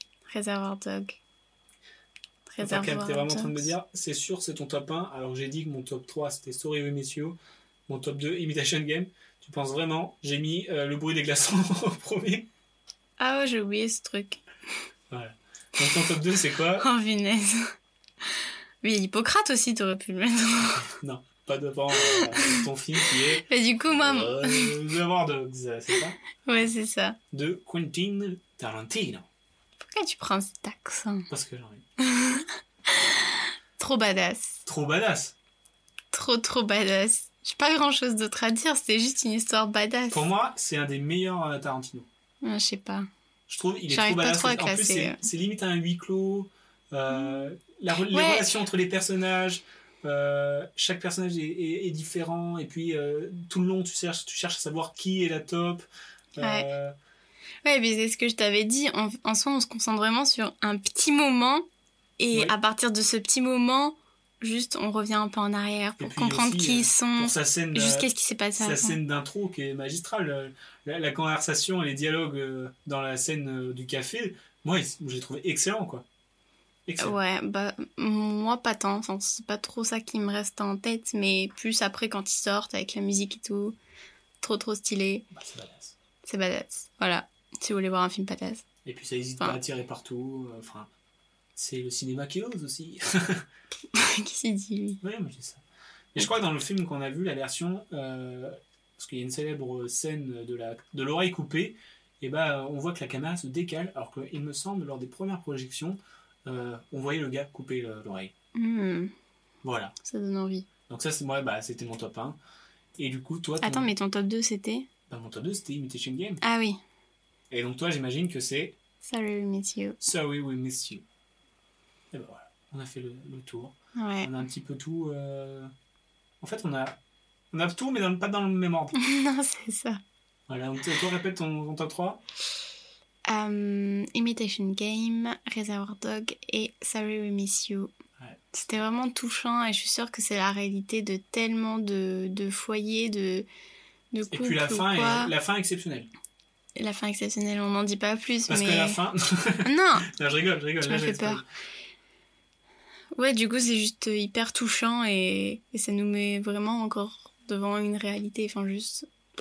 Réservoir Dog. Enfin, Cam, Réservoir t'es vraiment en train de me Dogs. dire c'est sûr c'est ton top 1 alors que j'ai dit que mon top 3 c'était Sorry We Miss You, mon top 2 Imitation Game. Tu penses vraiment j'ai mis euh, le bruit des glaçons en premier. Ah ouais, j'ai oublié ce truc. Donc ton top 2 c'est quoi Oh, punaise. Mais Hippocrate aussi, t'aurais pu le mettre. Pas devant euh, ton film qui est Mais du coup, moi. mon- euh, The War Dogs, euh, c'est ça Ouais, c'est ça. De Quentin Tarantino Pourquoi tu prends cet accent parce que j'en ai Trop badass. trop badass. trop trop badass. J'ai pas grand chose d'autre à dire, c'était juste une histoire badass. Pour moi, c'est un des meilleurs euh, Tarantino. Ah, je sais pas. Je trouve il est J'arrive trop pas badass. trop à en plus, classer, c'est- euh. c'est limite un huis clos. Euh, la, re- les Ouais. relations entre les personnages. euh, chaque personnage est, est- est différent. Et puis, euh, tout le long, tu cherches, tu cherches à savoir qui est la top. Euh, Ouais. Ouais, mais c'est ce que je t'avais dit. En, en soi, on se concentre vraiment sur un petit moment. Et Oui. à partir de ce petit moment, juste on revient un peu en arrière pour puis comprendre aussi, qui euh, ils sont, Pour sa scène, euh, Mm. jusqu'à ce qui s'est passé sa avant. scène d'intro qui est magistrale. euh, La, la conversation et les dialogues euh, dans la scène euh, du café, moi, ils- je l'ai trouvé excellent, quoi. Excellent. Ouais, bah moi pas tant. Enfin, c'est pas trop ça qui me reste en tête, mais plus après quand ils sortent avec la musique et tout. Trop trop stylé. Bah, c'est badass. C'est badass. Voilà. Si vous voulez voir un film badass. Et puis, ça hésite Enfin. pas à tirer partout. euh, Enfin, c'est le cinéma qui ose aussi. qui s'est dit lui Oui, mais c'est ça. Et je crois que dans le film qu'on a vu, la version, euh, parce qu'il y a une célèbre scène de la de l'oreille coupée, et ben on voit que la caméra se décale, alors qu'il me semble lors des premières projections, euh, on voyait le gars couper le- l'oreille. Hmm. Voilà. Ça donne envie. Donc ça, c'est moi, bah c'était mon top 1. Et du coup, toi, ton- Attends, mais ton top 2 c'était bah, mon top 2, c'était Imitation Game. Ah oui, Et donc toi, j'imagine que c'est Sorry We Miss You. Sorry We Miss You. Et ben voilà, on a fait le, le tour. Ouais. On a un petit peu tout. euh, En fait, on a On a tout, mais dans- pas dans le même ordre. non, c'est ça. Voilà, donc toi, répète ton, ton top 3. Euh, Imitation Game, Reservoir Dog et Sorry We Miss You. Ouais. C'était vraiment touchant et je suis sûre que c'est la réalité de tellement de, de foyers, de, de Et couples. puis la ou fin, quoi. est, la fin exceptionnelle. Et la fin exceptionnelle, on n'en dit pas plus. Parce mais... qu'à la fin. Non, non, je rigole, je rigole. Tu là, m'as fait j'ai- peur. ouais, du coup, c'est juste euh, hyper touchant et, et ça nous met vraiment encore devant une réalité. Enfin, juste.